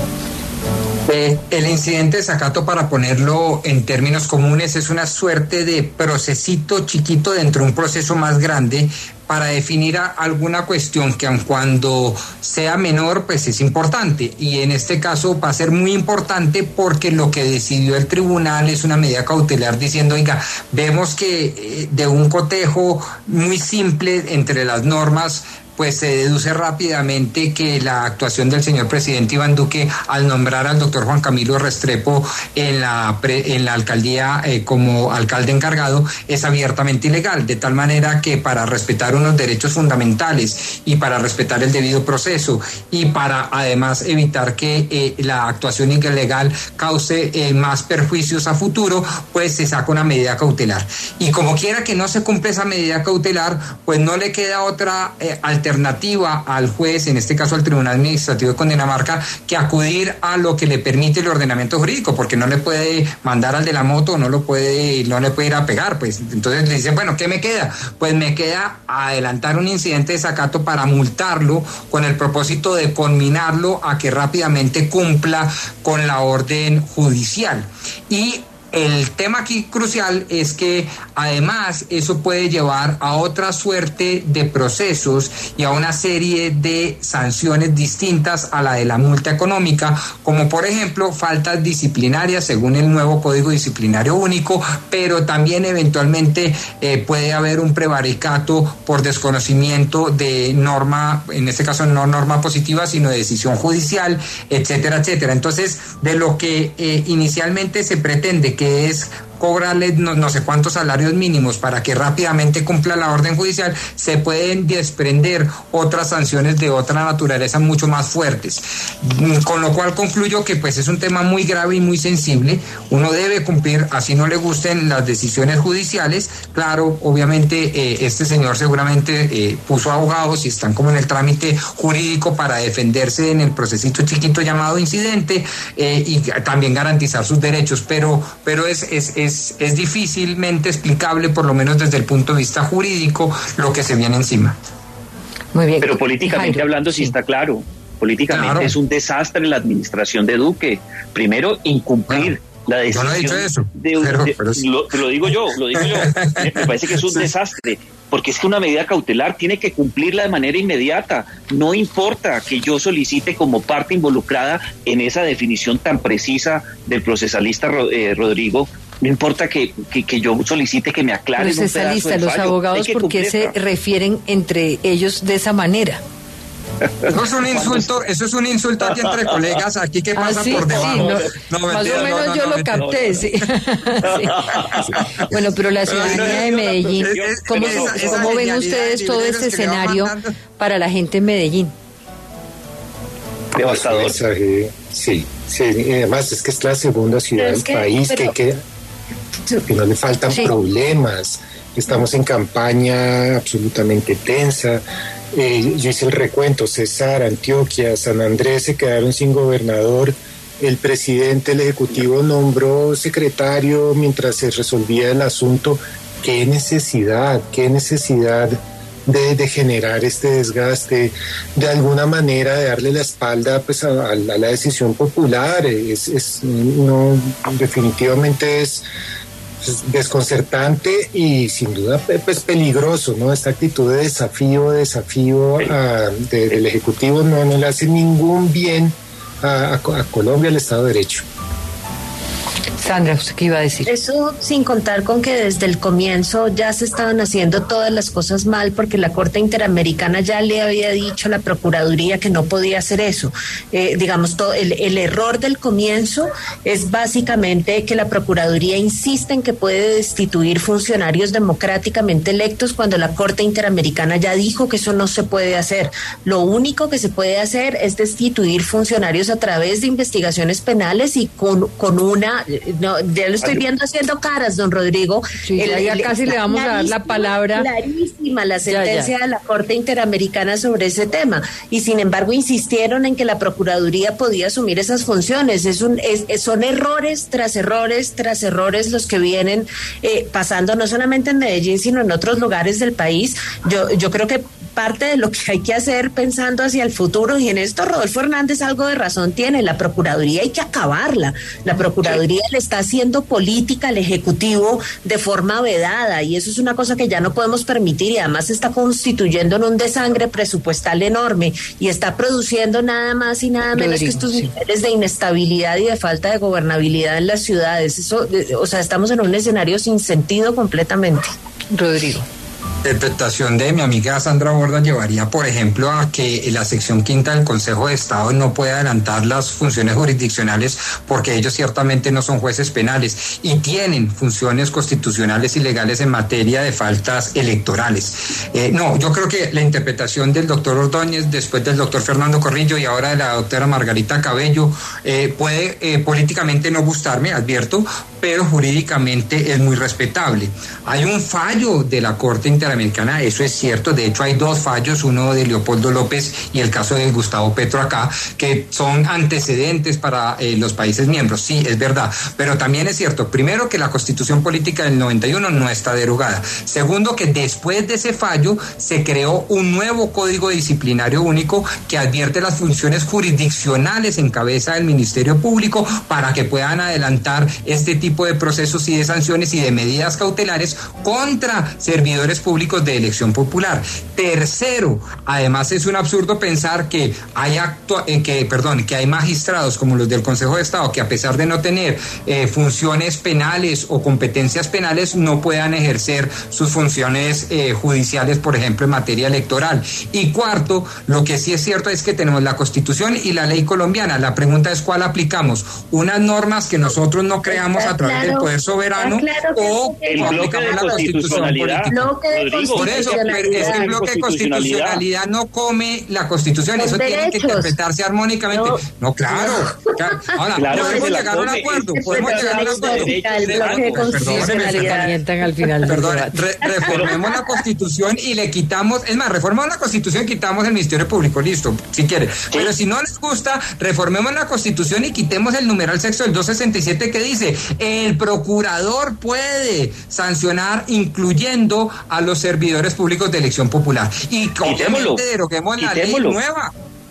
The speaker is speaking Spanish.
Eh, el incidente de Zacato, para ponerlo en términos comunes, es una suerte de procesito chiquito dentro de un proceso más grande para definir alguna cuestión que aun cuando sea menor, pues es importante. Y en este caso va a ser muy importante porque lo que decidió el tribunal es una medida cautelar diciendo, oiga, vemos que eh, de un cotejo muy simple entre las normas pues se deduce rápidamente que la actuación del señor presidente Iván Duque al nombrar al doctor Juan Camilo Restrepo en la, en la alcaldía eh, como alcalde encargado es abiertamente ilegal, de tal manera que para respetar unos derechos fundamentales y para respetar el debido proceso y para además evitar que eh, la actuación ilegal cause eh, más perjuicios a futuro, pues se saca una medida cautelar. Y como quiera que no se cumple esa medida cautelar, pues no le queda otra alternativa alternativa al juez, en este caso al Tribunal Administrativo de Cundinamarca, que acudir a lo que le permite el ordenamiento jurídico, porque no le puede mandar al de la moto, no lo puede, no le puede ir a pegar, pues entonces le dicen, bueno, ¿qué me queda? Pues me queda adelantar un incidente de sacato para multarlo con el propósito de conminarlo a que rápidamente cumpla con la orden judicial. Y el tema aquí crucial es que además eso puede llevar a otra suerte de procesos y a una serie de sanciones distintas a la de la multa económica, como por ejemplo faltas disciplinarias según el nuevo Código Disciplinario Único, pero también eventualmente eh, puede haber un prevaricato por desconocimiento de norma, en este caso no norma positiva, sino de decisión judicial, etcétera, etcétera. Entonces, de lo que eh, inicialmente se pretende que es cobrarle no, sé cuántos salarios mínimos para que rápidamente cumpla la orden judicial, se pueden desprender otras sanciones de otra naturaleza mucho más fuertes. Mm, con lo cual concluyo que pues es un tema muy grave y muy sensible. Uno debe cumplir, así no le gusten las decisiones judiciales. Claro, obviamente eh, este señor seguramente eh, puso abogados y están como en el trámite jurídico para defenderse en el procesito chiquito llamado incidente eh, y también garantizar sus derechos, pero, pero es, es, es difícilmente explicable, por lo menos desde el punto de vista jurídico, lo que se viene encima. Muy bien. Pero políticamente hablando sí, está claro. Políticamente es un desastre la administración de Duque. Primero, incumplir. la decisión no he dicho eso. lo, digo yo, lo digo yo. Me parece que es un desastre porque es que una medida cautelar tiene que cumplirla de manera inmediata. No importa que yo solicite como parte involucrada en esa definición tan precisa del procesalista eh, Rodrigo. No importa que, que, yo solicite que me aclare. Procesalista, los abogados, ¿por qué se refieren entre ellos de esa manera? Eso es un insulto, eso es un insulto aquí entre colegas, aquí que pasa ah, por debajo. no, más o menos yo lo capté, sí. Bueno, pero la ciudadanía de Medellín, ¿cómo, ven ustedes todo este escenario para la gente en Medellín? Devastador. Sí, sí, además es que es la segunda ciudad del país que, que, no le faltan problemas. Estamos en campaña absolutamente tensa eh, yo hice el recuento, César, Antioquia, San Andrés se quedaron sin gobernador, el presidente, el ejecutivo nombró secretario mientras se resolvía el asunto. ¿Qué necesidad, qué necesidad de, generar este desgaste, de alguna manera de darle la espalda pues, a, la decisión popular? Es, no, definitivamente es desconcertante y sin duda pues peligroso, ¿no? Esta actitud de desafío, desafío ah, del Ejecutivo no, no le hace ningún bien a, a Colombia, al Estado de Derecho. Sandra, ¿usted qué iba a decir? Eso sin contar con que desde el comienzo ya se estaban haciendo todas las cosas mal porque la Corte Interamericana ya le había dicho a la Procuraduría que no podía hacer eso. Eh, digamos, todo, el, el, error del comienzo es básicamente que la Procuraduría insiste en que puede destituir funcionarios democráticamente electos cuando la Corte Interamericana ya dijo que eso no se puede hacer. Lo único que se puede hacer es destituir funcionarios a través de investigaciones penales y con, con una no, ya lo estoy viendo haciendo caras, don Rodrigo. ya, casi le vamos a dar la palabra. Clarísima la sentencia de la Corte Interamericana sobre ese tema. Y sin embargo insistieron en que la Procuraduría podía asumir esas funciones. Es un, es, son errores tras errores tras errores los que vienen eh, pasando no solamente en Medellín, sino en otros lugares del país. Yo, yo creo que parte de lo que hay que hacer pensando hacia el futuro, y en esto Rodolfo Hernández algo de razón tiene, la Procuraduría hay que acabarla. La Procuraduría le está haciendo política al Ejecutivo de forma vedada, y eso es una cosa que ya no podemos permitir, y además está constituyendo en un desangre presupuestal enorme, y está produciendo nada más y nada menos que estos niveles de inestabilidad y de falta de gobernabilidad en las ciudades. Eso, eh, o sea, estamos en un escenario sin sentido completamente. Rodrigo interpretación de mi amiga Sandra Borda llevaría, por ejemplo, a que la sección quinta del Consejo de Estado no puede adelantar las funciones jurisdiccionales porque ellos ciertamente no son jueces penales y tienen funciones constitucionales y legales en materia de faltas electorales. Eh, no, yo creo que la interpretación del doctor Ordóñez, después del doctor Fernando Corrillo y ahora de la doctora Margarita Cabello, eh, puede eh, políticamente no gustarme, advierto, pero jurídicamente es muy respetable. Hay un fallo de la Corte Interamericana, eso es cierto, de hecho hay dos fallos, uno de Leopoldo López y el caso de Gustavo Petro acá, que son antecedentes para eh, los países miembros, sí, es verdad, pero también es cierto, primero que la Constitución Política del 91 no está derogada, segundo que después de ese fallo se creó un nuevo Código Disciplinario Único que advierte las funciones jurisdiccionales en cabeza del Ministerio Público para que puedan adelantar este tipo de procesos y de sanciones y de medidas cautelares contra servidores públicos públicos de elección popular. Tercero, además es un absurdo pensar que hay actua en que, perdón, que hay magistrados como los del Consejo de Estado que a pesar de no tener eh, funciones penales o competencias penales no puedan ejercer sus funciones eh, judiciales, por ejemplo, en materia electoral. Y cuarto, lo que sí es cierto es que tenemos la Constitución y la ley colombiana. La pregunta es cuál aplicamos. Unas normas que nosotros no creamos a través del poder soberano o, aplicamos la Constitución política. Por eso, es que el bloque de constitucionalidad no come la Constitución, eso tiene que interpretarse armónicamente. No, claro. Ahora, podemos llegar a un acuerdo, podemos llegar a un acuerdo. Perdón, reformemos la Constitución y le quitamos, es más, reformemos la Constitución y quitamos el Ministerio Público, listo, si quiere. Pero si no les gusta, reformemos la Constitución y quitemos el numeral sexto del 267 que dice, el procurador puede sancionar incluyendo a los servidores públicos de elección popular. Y obviamente deroguemos la ley nueva.